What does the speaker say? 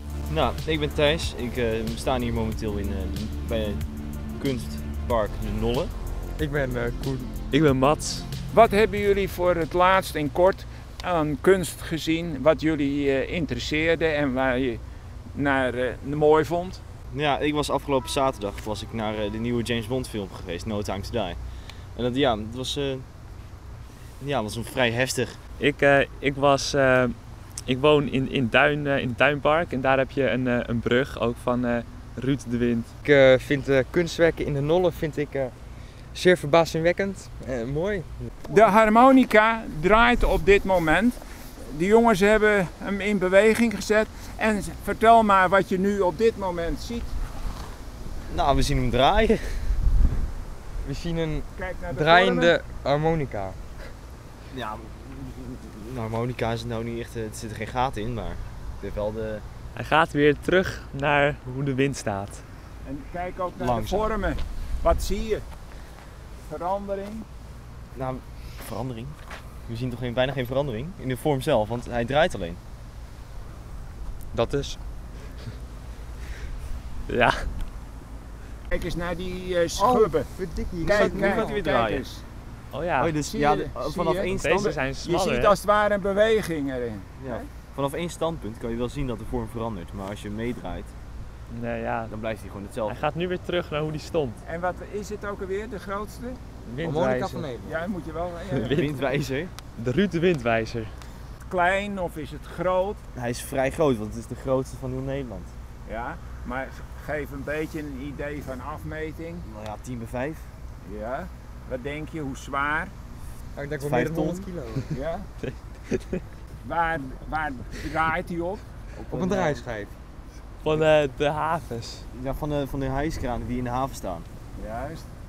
Nou, ik ben Thijs. Ik eh, we staan hier momenteel in, eh, bij Kunstpark De Nolle. Ik ben eh, Koen. Ik ben Mats. Wat hebben jullie voor het laatst en kort aan kunst gezien? Wat jullie eh, interesseerde en waar je naar eh, mooi vond? Ja, ik was afgelopen zaterdag was ik naar eh, de nieuwe James Bond film geweest, No Time To Die. En dat, ja, dat was, eh, ja, dat was een vrij heftig. Ik, eh, ik, was, eh, ik woon in, in, Duin, eh, in Duinpark en daar heb je een, eh, een brug ook van eh, Ruud de Wind. Ik eh, vind eh, kunstwerken in de Nolle vind ik, eh, zeer verbazingwekkend en mooi. De harmonica draait op dit moment. De jongens hebben hem in beweging gezet. En vertel maar wat je nu op dit moment ziet. Nou, we zien hem draaien. We zien een Kijk naar de vormen. draaiende harmonica. Ja, een harmonica is het nou niet echt, eh, het zit er geen gaten in, maar het heeft wel de... Hij gaat weer terug naar hoe de wind staat. En kijk ook naar Langzaam. de vormen. Wat zie je? Verandering. Nou, verandering. We zien toch geen, bijna geen verandering in de vorm zelf, want hij draait alleen. Dat is. Ja, Kijk eens naar die eh schubben. verdikkie. kijk, Oh, nu kijk, gaat hij weer kijk draaien. eens. oh ja. Oh, dus, Ah. Zie ja, je- de- zie vanaf je? één Deze standpunt. zijn Je smaller. ziet hè? als het ware een beweging erin. Ja, vanaf één standpunt kan je wel zien dat de vorm verandert, maar als je meedraait, Nee, ja. dan blijft hij gewoon Hij hetzelfde. gaat nu weer terug naar hoe die stond. En wat is het ook alweer, de grootste? Harmonica Windwijzer. van Nederland. Ja, moet je wel. eh, ja, ja. Wind- Windwijzer. De Ruud de Windwijzer. Klein of is het groot? Hij is vrij groot, want het is de grootste van heel Nederland. Ja, maar geef een beetje een idee van afmeting. Nou ja, 10 bij 5. Ja. Wat denk je, hoe zwaar? Oh, ik denk wel Vijf meer dan ton. 100 kilo. Ja. waar, waar draait hij op? Op een draaischijf. Van eh, de havens. eh, Ja, van de, van de hijskranen die in de haven staan. Juist.